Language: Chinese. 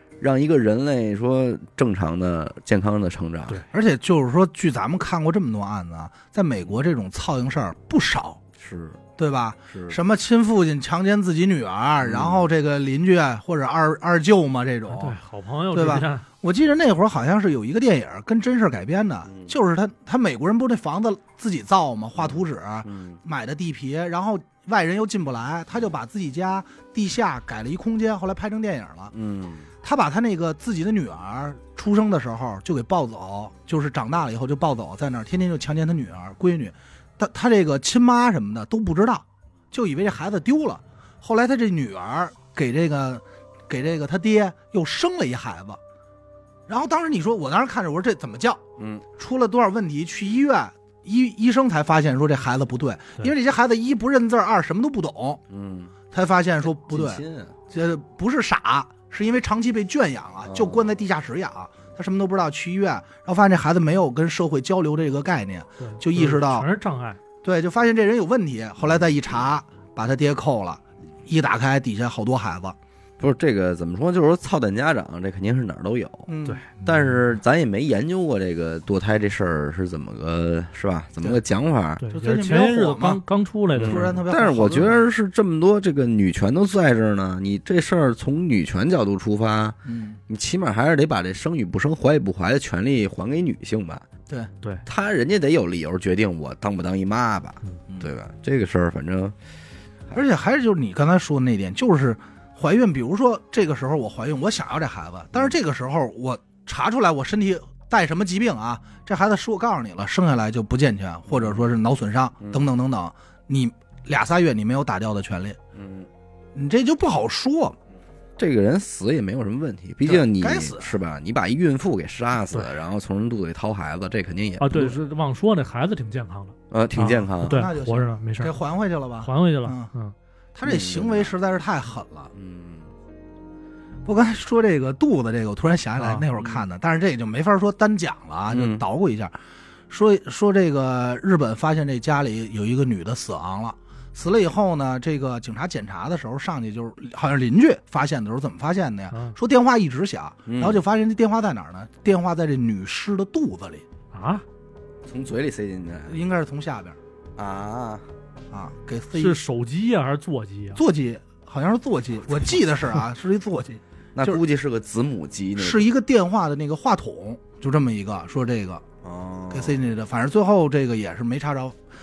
让一个人类说正常的、健康的成长。对而且就是说，据咱们看过这么多案子啊，在美国这种操营事儿不少，是对吧？是什么亲父亲强奸自己女儿，嗯然后这个邻居啊或者二二舅嘛这哎啊对，种。好朋友对吧之间我记得那会儿好像是有一个电影跟真事儿改编的嗯，就是他他美国人不那房子自己造嘛，画图纸嗯买的地皮，然后外人又进不来，他就把自己家地下改了一空间，后来拍成电影了。嗯他把他那个自己的女儿出生的时候就给抱走，就是长大了以后就抱走，在那儿天天就强奸他女儿闺女，他他这个亲妈什么的都不知道，就以为这孩子丢了。后来他这女儿给这个给这个他爹又生了一孩子，然后当时你说我当时看着我说这怎么叫？嗯，出了多少问题？去医院医医生才发现说这孩子不对，对因为这些孩子一不认字儿，二什么都不懂，嗯，才发现说不对，近亲啊这不是傻，是因为长期被圈养啊哦，就关在地下室养，他什么都不知道，去医院，然后发现这孩子没有跟社会交流这个概念，对就意识到全是障碍，对，就发现这人有问题，后来再一查，把他爹扣了，一打开底下好多孩子，不是这个怎么说？就是说操蛋家长，这肯定是哪儿都有。嗯，对，但是咱也没研究过这个堕胎这事儿是怎么个是吧？怎么个讲法？对，就也最是近前比些较日火子刚嘛刚出来的时突候，然特别好，但是我觉好多人，得是这么多这个女权都在这儿呢，你这事儿从女权角度出发，嗯，你起码还是得把这生与不生、怀与不怀的权利还给女性吧。对对，她人家得有理由决定我当不当姨妈吧，嗯对吧？这个事儿反正而且还是就是你刚才说的那点，就是怀孕，比如说这个时候我怀孕，我想要这孩子，但是这个时候我查出来我身体带什么疾病啊，这孩子是我告诉你了，生下来就不健全，或者说是脑损伤嗯等等等等，你俩仨月你没有打掉的权利，嗯，你这就不好说。这个人死也没有什么问题，毕竟你该死是吧？你把一孕妇给杀死，对然后从人肚子里掏孩子，这肯定也啊，对，不是忘说那孩子挺健康的，呃挺健康啊的，对那就，行活着呢，没事给儿，还回去了吧？还回去了，嗯，他这行为实在是太狠了。嗯，不，刚才说这个肚子这个，我突然想起来啊那会儿看的，但是这也就没法说单讲了啊，嗯就捣鼓一下。说说这个日本发现这家里有一个女的死亡了，死了以后呢，这个警察检查的时候上去就是好像邻居发现的时候怎么发现的呀？啊嗯说电话一直响，然然后就发现这电话在哪儿呢？电话在这女尸的肚子里，啊，从嘴里塞进去应该是从下边啊，啊给塞是手机呀还是座机呀？座机，好像是座机，我记得是 啊，是一座机。那就是估计是个子母鸡，那是一个电话的那个话筒，就这么一个说这个哦给塞进去的，反正最后这个也是没查着，